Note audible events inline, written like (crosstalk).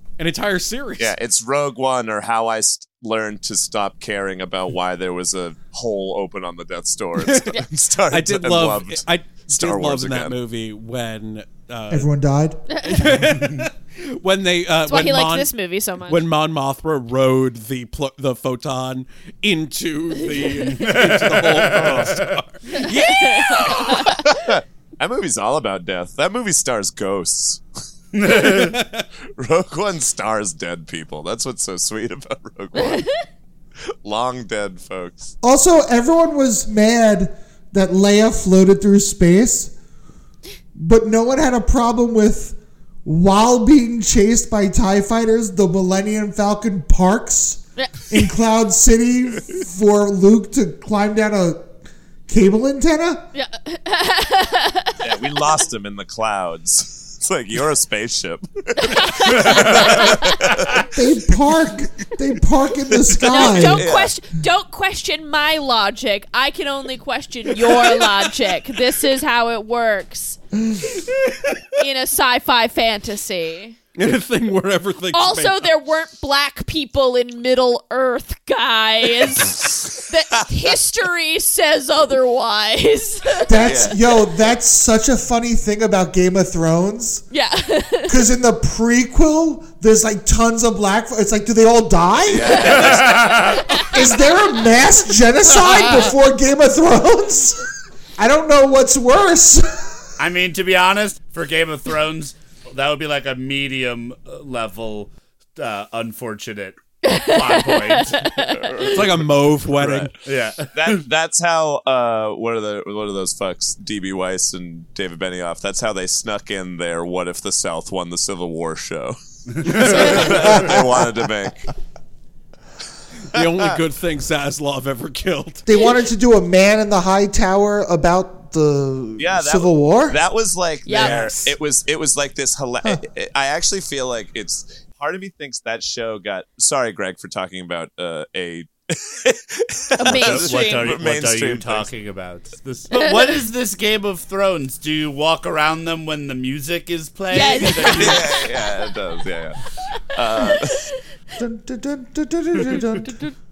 an entire series. Yeah, it's Rogue One or How I St- Learned to Stop Caring About Why There Was a Hole Open on the Death Star. (laughs) And st- (laughs) and started I did and love. loved. I Star did Wars love in that again. movie when uh, Everyone died. when they uh, That's why when he likes Mon- this movie so much. when Mon Mothma rode the pl- the photon into the (laughs) into the whole (laughs) (laughs) that movie's all about death. That movie stars ghosts. (laughs) (laughs) Rogue One stars dead people. That's what's so sweet about (laughs) Rogue One. Long dead folks. Oh. Also, everyone was mad that Leia floated through space, but no one had a problem with while being chased by TIE fighters, the Millennium Falcon parks in Cloud City for Luke to climb down a cable antenna. Yeah, we lost him in the clouds. (laughs) It's like you're a spaceship. They park. they park in the sky. don't question don't question my logic. I can only question (laughs) your logic. This is how it works in a sci-fi fantasy. in a thing where everything's Also, made there weren't black people in Middle Earth, (laughs) guys. the history says otherwise. (laughs) That's yo. That's such a funny thing about Game of Thrones. yeah. Because in the prequel, there's like tons of black. It's like, do they all die? (laughs) Is there a mass (laughs) genocide before Game of Thrones? I don't know what's worse. I mean, to be honest, for Game of Thrones, that would be like a medium level, uh, unfortunate plot point. it's like a (laughs) mauve wedding. Yeah. (laughs) that that's how uh what are the what are those fucks DB Weiss and David Benioff that's how they snuck in their what if the South won the Civil War show (laughs) they wanted to make The only good thing Zaslav ever killed. they wanted to do a Man in the High Tower about the yeah that, Civil War. that was like Yeah. their- Yes. it was it was like this hila- I- I actually feel like it's part of me thinks that show got sorry Greg for talking about uh, a (laughs) What are, Mainstream. you- what are Mainstream you things. talking about? This, but what is this Game of Thrones? Do you walk around them when the music is playing? (laughs) Yes. yeah, yeah it does yeah, yeah. (laughs) (laughs) Dun, dun, dun, dun, dun, dun,